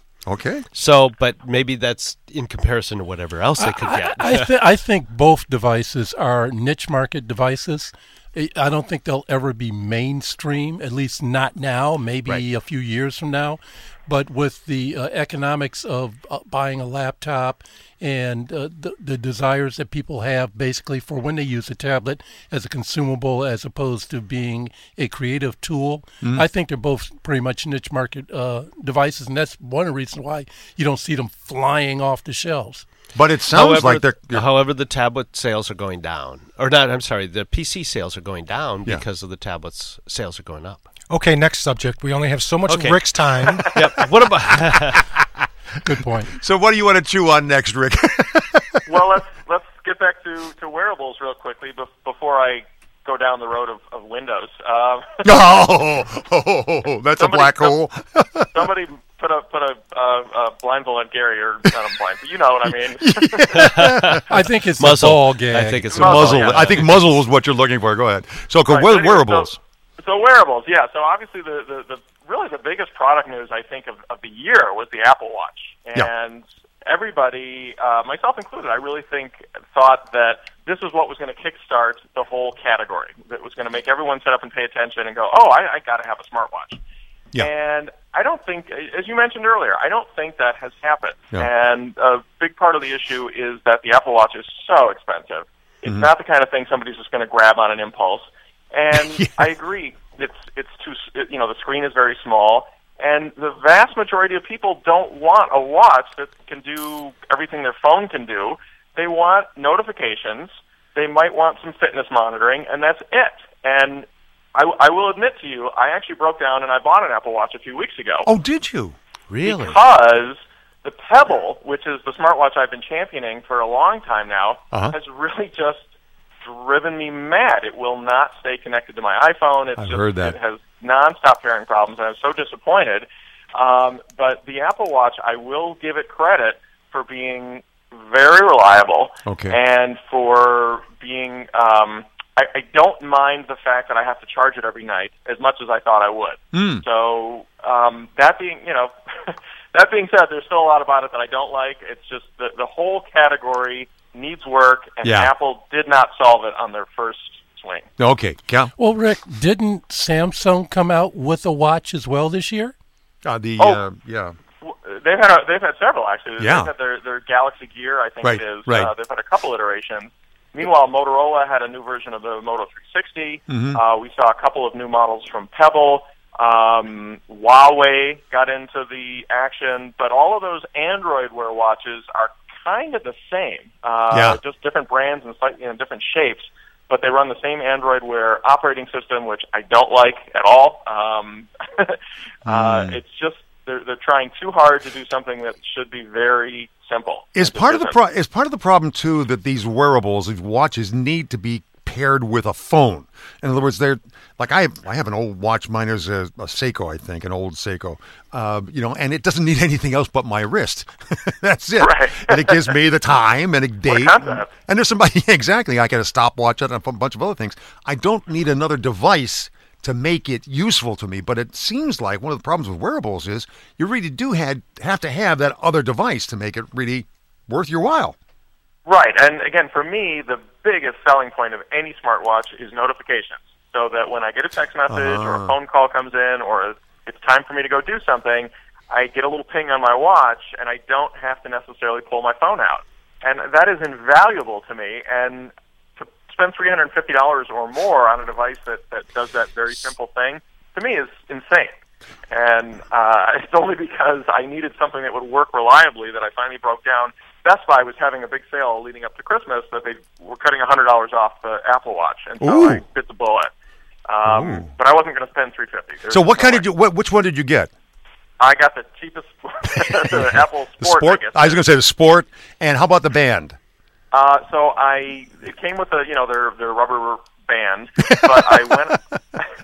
Okay. So, but maybe that's in comparison to whatever else they could get. I, th- I think both devices are niche market devices. I I don't think they'll ever be mainstream, at least not now, maybe Right. a few years from now. But with the uh, economics of uh, buying a laptop and uh, the, the desires that people have basically for when they use a tablet as a consumable as opposed to being a creative tool, I think they're both pretty much niche market uh, devices. And that's one of the reasons why you don't see them flying off the shelves. But it sounds however, like they're, they're however, the tablet sales are going down, or not? I'm sorry, the PC sales are going down Yeah. because of the tablets sales are going up. Okay, next subject. We only have so much Okay. Rick's time. yep. What about? Good point. So, what do you want to chew on next, Rick? well, let's let's get back to, to wearables real quickly bef- before I go down the road of, of Windows. Um, oh, that's a black hole. somebody put a put a uh, uh, blindfold on Gary, or not a blind, but you know what I mean. I think it's Muzzle. a ball gag. I think it's The a muzzle. yeah. I think muzzle was what you're looking for. Go ahead. So, Right, wear- so anyway, wearables. So, so wearables, yeah. So obviously, the, the, the really the biggest product news I think of, of the year was the Apple Watch, Yeah. and everybody, uh, myself included, I really think thought that this was what was going to kickstart the whole category. That was going to make everyone sit up and pay attention and go, "Oh, I, I got to have a smartwatch." Yeah. And I don't think, as you mentioned earlier, I don't think that has happened. Yeah. And a big part of the issue is that the Apple Watch is so expensive. It's Mm-hmm. not the kind of thing somebody's just going to grab on an impulse. And I agree, it's it's too it, you know the screen is very small, and the vast majority of people don't want a watch that can do everything their phone can do. They want notifications. They might want some fitness monitoring, and that's it. And I, I will admit to you, I actually broke down and I bought an Apple Watch a few weeks ago Oh, did you? Really? because the Pebble, which is the smartwatch I've been championing for a long time now, Uh-huh. has really just driven me mad. It will not stay connected to my iPhone. It's I've just, heard that. It has nonstop pairing problems, and I'm so disappointed. Um, but the Apple Watch, I will give it credit for being very reliable Okay. and for being. Um, I, I don't mind the fact that I have to charge it every night as much as I thought I would. Mm. So um, that being, you know, that being said, there's still a lot about it that I don't like. It's just the the whole category needs work, and Yeah. Apple did not solve it on their first swing. Okay. Cal. Well, Rick, didn't Samsung come out with a watch as well this year? Uh, the Oh. uh, yeah. They've had a, they've had several actually. Yeah. They've had their their Galaxy Gear, I think Right, it is. right. Uh, they've had a couple iterations. Meanwhile, Motorola had a new version of the Moto 360. Mm-hmm. Uh, we saw a couple of new models from Pebble. Um, Huawei got into the action, but all of those Android Wear watches are kind of the same. Uh, Yeah. Just different brands and slightly you know, different shapes, but they run the same Android Wear operating system, which I don't like at all. Um, uh, Hmm. It's just they're they're trying too hard to do something that should be very simple. Is part of the pro- is part of the problem too that these wearables, these watches, need to be paired with a phone. In other words, they're like I have, I have an old watch. Mine is a, a Seiko, I think, an old Seiko. Uh, you know, and it doesn't need anything else but my wrist. That's it. Right. and it gives me the time and a date. concept. And there's somebody exactly. I got a stopwatch and a bunch of other things. I don't need another device to make it useful to me. But it seems like one of the problems with wearables is you really do had have to have that other device to make it really worth your while. Right, and again, for me, the biggest selling point of any smartwatch is notifications. So that when I get a text message or Uh-huh. a phone call comes in, or it's time for me to go do something, I get a little ping on my watch, and I don't have to necessarily pull my phone out. And that is invaluable to me. And to spend three hundred and fifty dollars or more on a device that that does that very simple thing to me is insane. And uh, it's only because I needed something that would work reliably that I finally broke down. Best Buy was having a big sale leading up to Christmas that they were cutting hundred dollars off the Apple Watch, and so Ooh. I bit the bullet. Um, but I wasn't going to spend three fifty. So what kind did you? What, which one did you get? I got the cheapest, the Apple Sport. The sport. I. I was going to say the sport. And how about the band? Uh, so I it came with a you know their their rubber band, but I went.